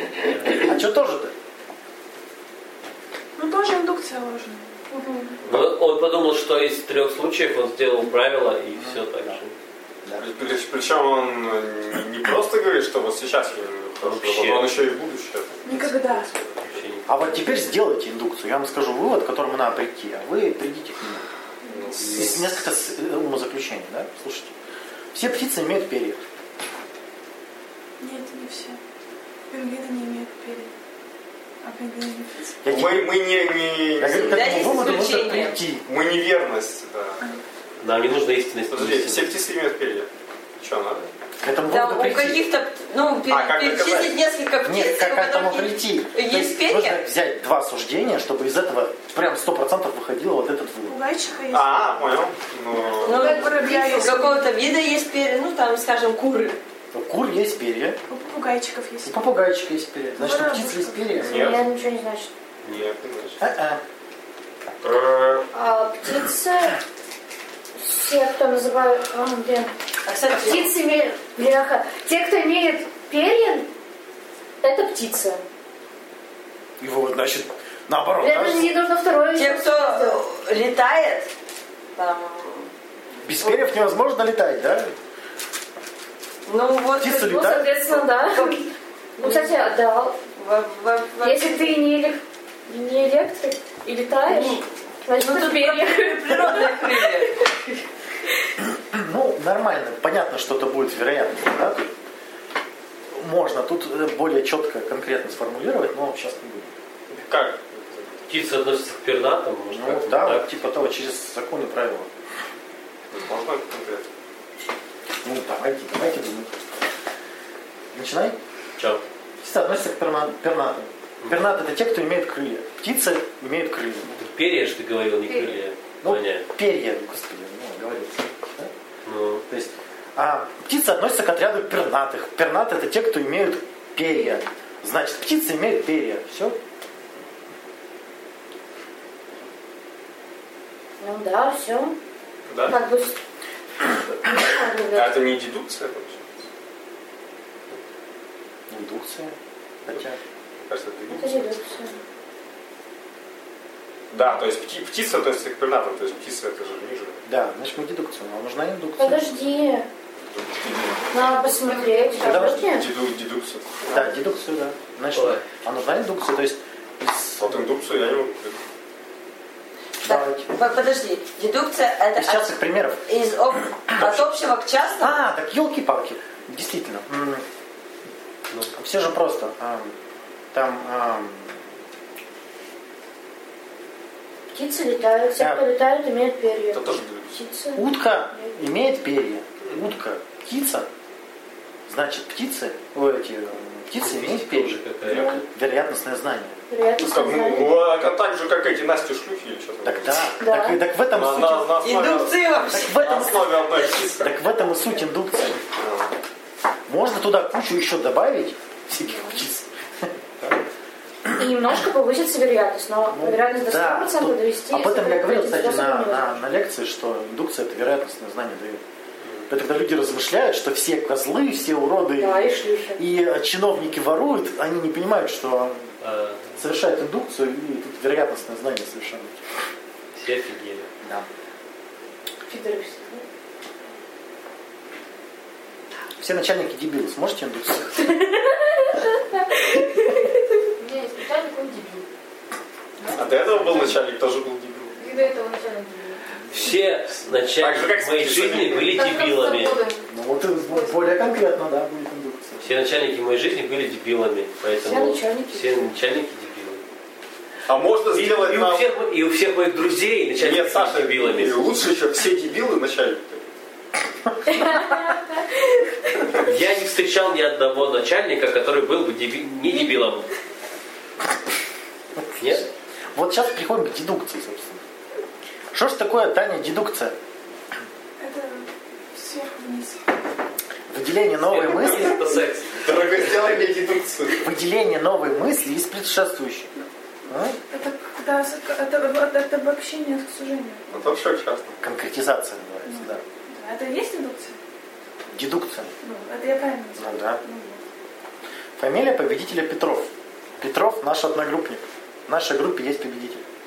А что тоже-то? Ну, тоже индукция ложная. Но он подумал, что из трех случаев он сделал правила и Ну, все так же. Причем он э, не просто говорит, что вот сейчас я имею хорошую Вообще. работу, он еще и в будущее. Никогда. Вообще не- А вот теперь сделайте индукцию. Я вам скажу вывод, к которому надо прийти, а вы придите к нему. Ну, Из несколько с- э, умозаключений, да? Слушайте. Все птицы имеют перья. Нет, не все. Пингвины не имеют перьев. А пингвины не птицы. Я, типа- Мы, мы не, не- я говорю, к Всегда этому есть выводу нужно исключения. прийти. мы неверность, да. Нам не нужна истинность. Подожди, все птицы имеют перья. Что надо? К этому Да, выводу у прийти. каких-то, ну, пер- А, как доказать? перечислить несколько птиц, Нет, как у к этому которых прийти? То Есть, есть перья? нужно взять два суждения, чтобы из этого прям 100% выходило вот этот вывод. У лайчиха есть. А, понял. Ну, Ну, Ну, как воробья птиц есть. какого-то вида есть перья, ну, там, скажем, куры. У кур есть перья, У попугайчиков у есть. попугайчика есть перья. Значит, у Воробушка. птиц есть перья? Нет. Я ничего не знаю. что- нет, не значит. А-а. Э, А, птицы... Все, кто называют... А, блин. А, кстати, Птицы имеют... Бляха. Те, кто имеет перья, это птицы. И вывод, значит, наоборот. Я да? даже не нужно второе. те, кто летает, там, Без перьев невозможно летать, да? ну, вот... Птицы Ну, летают? соответственно, да. Ну, кстати, да. во- во- во- Если ты не, элек- не электрик и летаешь, значит, Ну, ты тут в перьях. природные крылья. Ну, нормально, понятно, что это будет вероятность, да? Тут Можно тут э, более четко, конкретно сформулировать, но сейчас не будем. Как? Птицы относятся к пернатым, может, Ну, как-то да, так. вот типа того, через законы и правила. Можно конкретно? Ну, давайте, давайте думать. Начинай. Чё? Птицы относятся к перна- пернатым. Пернаты это те, кто имеет крылья. Птицы имеют крылья. Перья, что ты говорил, не Перья. крылья. Ну, Понятно. перья, господи, ну, говорится. да? Ну, То есть, а, птицы относятся к отряду пернатых. Пернаты это те, кто имеют перья. Значит, птицы имеют перья. Все? Ну да, все. Да? Как бы... А это не дедукция получается? Индукция. Хотя. Мне кажется, это Ну, Это дедукция. же редукция. Да, то есть пти- птица относится к пернатым, то есть птица это же ниже. Да, значит мы дедукцию. Нам нужна индукция. Подожди, надо посмотреть. Когда вы- Подожди. Деду- Дедукцию. Да, дедукцию, да. Значит, Ой. а нужна индукция, то есть. из- Вот индукцию я не могу. Так, Давайте. по- подожди, дедукция это Из частных от, примеров. из об- от общего к частному? А, так елки-палки. Действительно. М, ну, Все же просто. Ам, Там ам, Птицы летают, все, Да. Ну, кто летают, имеют перья. Это тоже дедукция. Птицы. утка имеет перья. Утка. Птица. Значит, птицы. Ой, эти м, птицы имеют физика уже перья. какая-то. Вероятностное знание. Вероятно, Ну, как, ну, сознание. ну, а как- так же, как эти Настя шлюхи или что-то. Так да. Да. Так, и- так в этом На, суть. на- на основе, Индукции вообще. В на этом, основе одной птицы. так в этом и суть индукции. Можно туда кучу еще добавить всяких птиц. И немножко повысится вероятность, но Ну, вероятность до 100% да, тут- довести... А Об этом я говорил, кстати, на, на... на, на лекции, что индукция это вероятностное знание дает. Это когда люди размышляют, что все козлы, все уроды Да, и шлюхи. и э, чиновники воруют, они не понимают, что А, совершают индукцию, и тут вероятностное знание совершенно. все офигели. Да. Фидеры. Все начальники дебилы, сможете индукцию? У меня есть начальник, он дебил. А до этого был начальник, тоже был дебил. И до этого начальник дебил. Все Так же, как начальники с моей птицами. жизни были Так как с дебилами. заводом. Ну вот э, бо- более конкретно, да, будет индукция. Все Все начальники моей жизни были дебилами, поэтому Все начальники. все начальники дебилы. А можно И, сделать и у нам... всех, мо- и у всех моих друзей начальники Нет, стали Саша, дебилами. и лучше еще все дебилы начальники. Я не встречал ни одного начальника, который был бы деби- не дебилом. Нет? Вот сейчас приходим к дедукции, собственно. Что ж такое, Таня, дедукция? Это сверху вниз. Выделение новой мысли, Это секс. Дорогой, сделай мне дедукцию. выделение новой мысли из А? предшествующей. М? Это когда с- это, это, это обобщение к сужению. Вот вообще А часто. Конкретизация называется, да. Да, это и есть индукция? Дедукция. Ну, это я правильно сказала. Ну да. Ну, вот. Фамилия победителя Петров. Петров наш одногруппник. В нашей группе есть победитель.